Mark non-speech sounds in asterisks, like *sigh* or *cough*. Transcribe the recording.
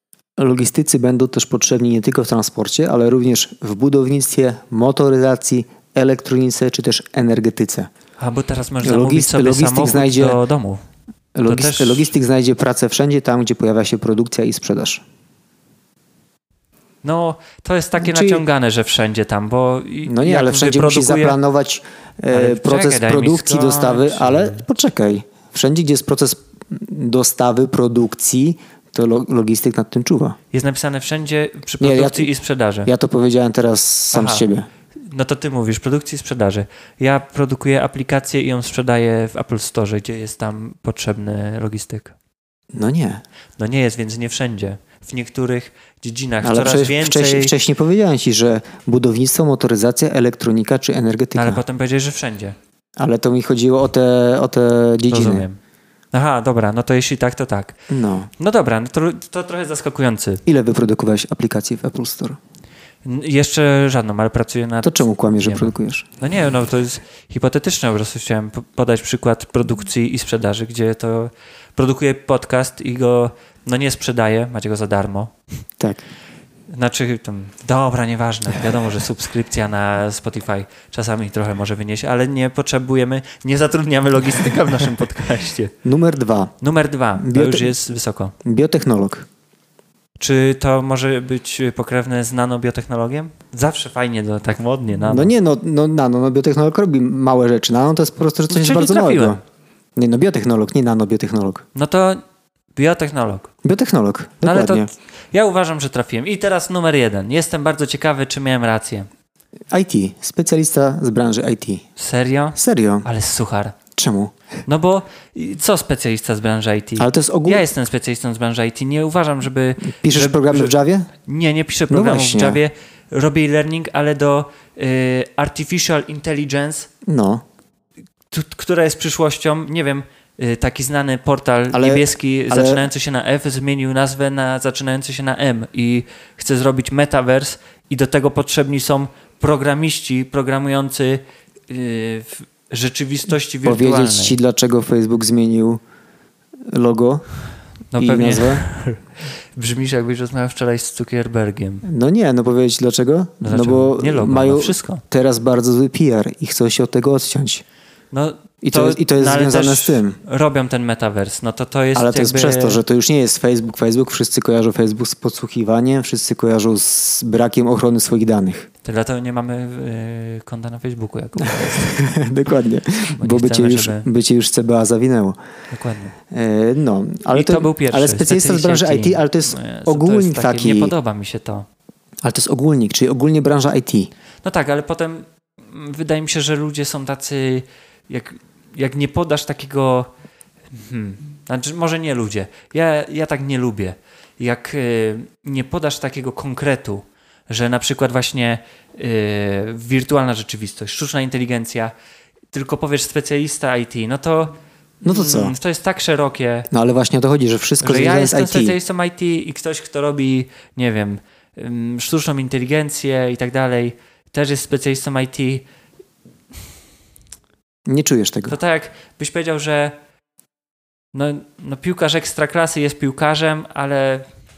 Logistycy będą też potrzebni nie tylko w transporcie, ale również w budownictwie, motoryzacji, elektronice czy też energetyce. A bo teraz masz Logist- zamówić sobie logistyk samochód znajdzie- do domu. Logis- też- Logistyk znajdzie pracę wszędzie tam, gdzie pojawia się produkcja i sprzedaż. No, to jest takie Czyli- naciągane, że wszędzie tam, bo... i- Znaczy- No nie, jak ale wszędzie musi wyprodukuje- zaplanować e, Ale proces czekaj, daj mi produkcji, skończyć. dostawy, ale poczekaj. Wszędzie, gdzie jest proces dostawy, produkcji, to lo- logistyk nad tym czuwa. Jest napisane wszędzie przy Nie, ja- produkcji i sprzedaży. Ja to powiedziałem teraz sam Tak. Aha. z siebie. No to ty mówisz, produkcji i sprzedaży. Ja produkuję aplikację i ją sprzedaję w Apple Store, gdzie jest tam potrzebny logistyk. No nie, No nie jest, więc nie wszędzie. W niektórych dziedzinach ale coraz przecież więcej. wcześniej, wcześniej powiedziałem ci, że budownictwo, motoryzacja, elektronika czy no, energetyka. ale Ale, potem powiedziałeś, że wszędzie. to mi chodziło o te, o te dziedziny. Rozumiem. Aha, dobra, no to jeśli tak, to tak. No. No dobra, no to, to trochę zaskakujący. Ile wyprodukowałeś aplikacji w Apple Store? N- Jeszcze żadną, ale pracuję nad. To czemu kłamiesz, że Nie ma. produkujesz? No nie, no to jest hipotetyczne, po prostu chciałem po- podać przykład produkcji i sprzedaży, gdzie to produkuję podcast i go, no nie sprzedaję, macie go za darmo. Tak. Znaczy, tam, dobra, nieważne, wiadomo, że subskrypcja na Spotify czasami trochę może wynieść, ale nie potrzebujemy, nie zatrudniamy logistyka w naszym podcaście. Numer dwa. Numer dwa, to Biote- już jest wysoko. Biotechnolog. Czy to może być pokrewne z nanobiotechnologiem? Zawsze fajnie, no, tak modnie, nano. No nie, no, no, nano, no biotechnolog robi małe rzeczy. Nano to jest po prostu że coś No, Czyli bardzo trafiłem. małego. Nie, no biotechnolog, nie nanobiotechnolog. no to biotechnolog. Biotechnolog, No ale to dokładnie. ja uważam, że trafiłem. I teraz numer jeden. Jestem bardzo ciekawy, czy miałem rację. IT, specjalista z branży IT. Serio? Serio, Ale suchar. czemu? No bo i co specjalista z branży IT? Ale to jest ogólnie... Ja jestem specjalistą z branży IT. Nie uważam, żeby. Piszesz żeby, programy w Javie? Nie, nie piszę programów No właśnie. w Javie. Robię e-learning, ale do y, Artificial Intelligence, No, tu, która jest przyszłością. Nie wiem, y, taki znany portal Ale- niebieski ale- zaczynający się na F zmienił nazwę na zaczynający się na M i chce zrobić metaverse i do tego potrzebni są programiści programujący y, w rzeczywistości wirtualnej. powiedzieć ci, dlaczego Facebook zmienił logo no i pewnie nazwę? brzmisz jakbyś rozmawiał wczoraj z Zuckerbergiem. No nie, no powiedzieć dlaczego? No, No, dlaczego? bo Nie logo, mają no wszystko. teraz bardzo zły PR i chcą się od tego odciąć. No, I to jest- i to jest ale związane też z tym. Robią ten metavers. No to to jest. Ale to jest jakby... przez to, że to już nie jest Facebook. Facebook, wszyscy kojarzą Facebook z podsłuchiwaniem, wszyscy kojarzą z brakiem ochrony swoich danych. *laughs* To dlatego nie mamy yy, konta na Facebooku. Jak Dokładnie, nie bo by cię, chcemy, już, żeby- by cię już CBA zawinęło. Dokładnie. E, No, ale I to, był pierwszy. Ale specjalista z branży IT, ale to jest No Jezu, to ogólnik jest takie, taki. Nie podoba mi się to. Ale to jest ogólnik, czyli ogólnie branża IT. No tak, ale potem mm, wydaje mi się, że ludzie są tacy, jak, jak nie podasz takiego. Hmm, znaczy, może nie ludzie. Ja, ja tak nie lubię. Jak y, nie podasz takiego konkretu, że na przykład właśnie y, wirtualna rzeczywistość, sztuczna inteligencja, tylko powiesz specjalista IT, no to. No to co? mm, To jest tak szerokie, No ale właśnie o to chodzi, że wszystko że ja związane jestem z IT. specjalistą IT i ktoś, kto robi, nie wiem, ym, sztuczną inteligencję i tak dalej, też jest specjalistą IT, Nie czujesz tego. to tak byś powiedział, że no, no piłkarz ekstraklasy jest piłkarzem, ale